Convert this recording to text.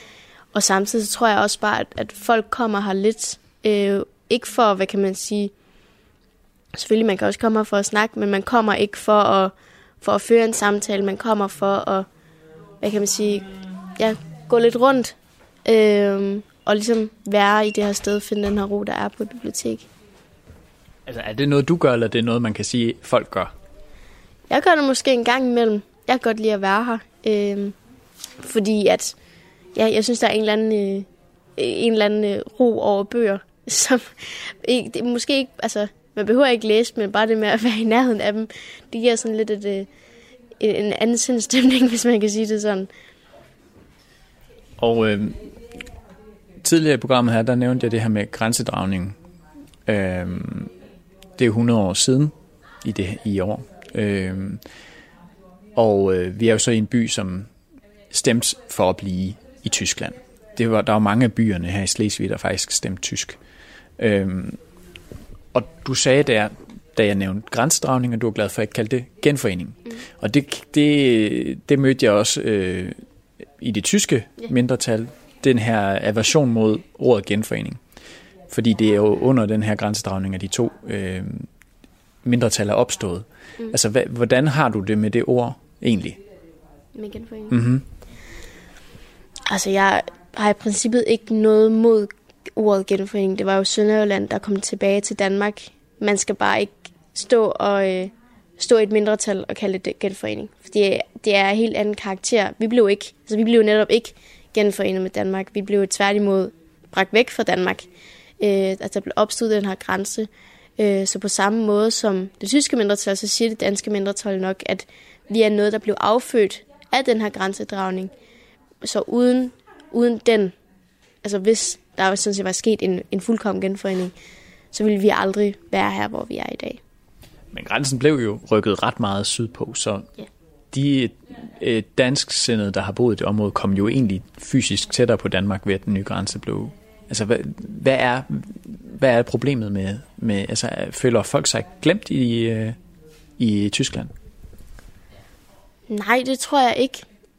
Og samtidig så tror jeg også bare, at, at folk kommer her lidt, øh, ikke for, hvad kan man sige, selvfølgelig man kan også komme her for at snakke, men man kommer ikke for at, for at føre en samtale, man kommer for at, hvad kan man sige, ja, gå lidt rundt, øh, og ligesom være i det her sted, finde den her ro, der er på et bibliotek. Altså er det noget, du gør, eller er det noget, man kan sige, folk gør? Jeg gør det måske en gang imellem. Jeg kan godt lide at være her. Øh, fordi at, ja, jeg synes, der er en eller anden, øh, en eller anden øh, ro over bøger, som ikke, det, måske ikke, altså, man behøver ikke læse, men bare det med at være i nærheden af dem, det giver sådan lidt et, øh, en anden sindstemning, hvis man kan sige det sådan. Og øh, tidligere i programmet her, der nævnte jeg det her med grænsedragning. Øh, det er 100 år siden i, det, i år. Øh, og øh, vi er jo så i en by, som stemte for at blive i Tyskland. Det var, der var mange af byerne her i Slesvig, der faktisk stemte tysk. Øhm, og du sagde der, da jeg nævnte grænsedragning, at du er glad for, at jeg kaldte det genforening. Mm. Og det, det, det mødte jeg også øh, i det tyske mindretal, den her aversion mod ordet genforening. Fordi det er jo under den her grænsedragning, at de to øh, mindretal er opstået. Mm. Altså, hvad, hvordan har du det med det ord egentlig? Med genforening? Mm-hmm. Altså, jeg har i princippet ikke noget mod ordet genforening. Det var jo Sønderjylland, der kom tilbage til Danmark. Man skal bare ikke stå og øh, stå i et mindretal og kalde det genforening. Fordi det er en helt anden karakter. Vi blev ikke, altså vi blev netop ikke genforenet med Danmark. Vi blev tværtimod bragt væk fra Danmark. Øh, altså der blev opstået den her grænse. Øh, så på samme måde som det tyske mindretal, så siger det danske mindretal nok, at vi er noget, der blev affødt af den her grænsedragning. Så uden, uden den, altså hvis der sådan set var sket en, en fuldkommen genforening, så ville vi aldrig være her, hvor vi er i dag. Men grænsen blev jo rykket ret meget sydpå, så ja. de øh, dansksindede, der har boet i det område, kom jo egentlig fysisk tættere på Danmark ved, at den nye grænse blev... Altså, hvad, hvad, er, hvad er problemet med, med... Altså, føler folk sig glemt i, øh, i Tyskland? Nej, det tror jeg ikke.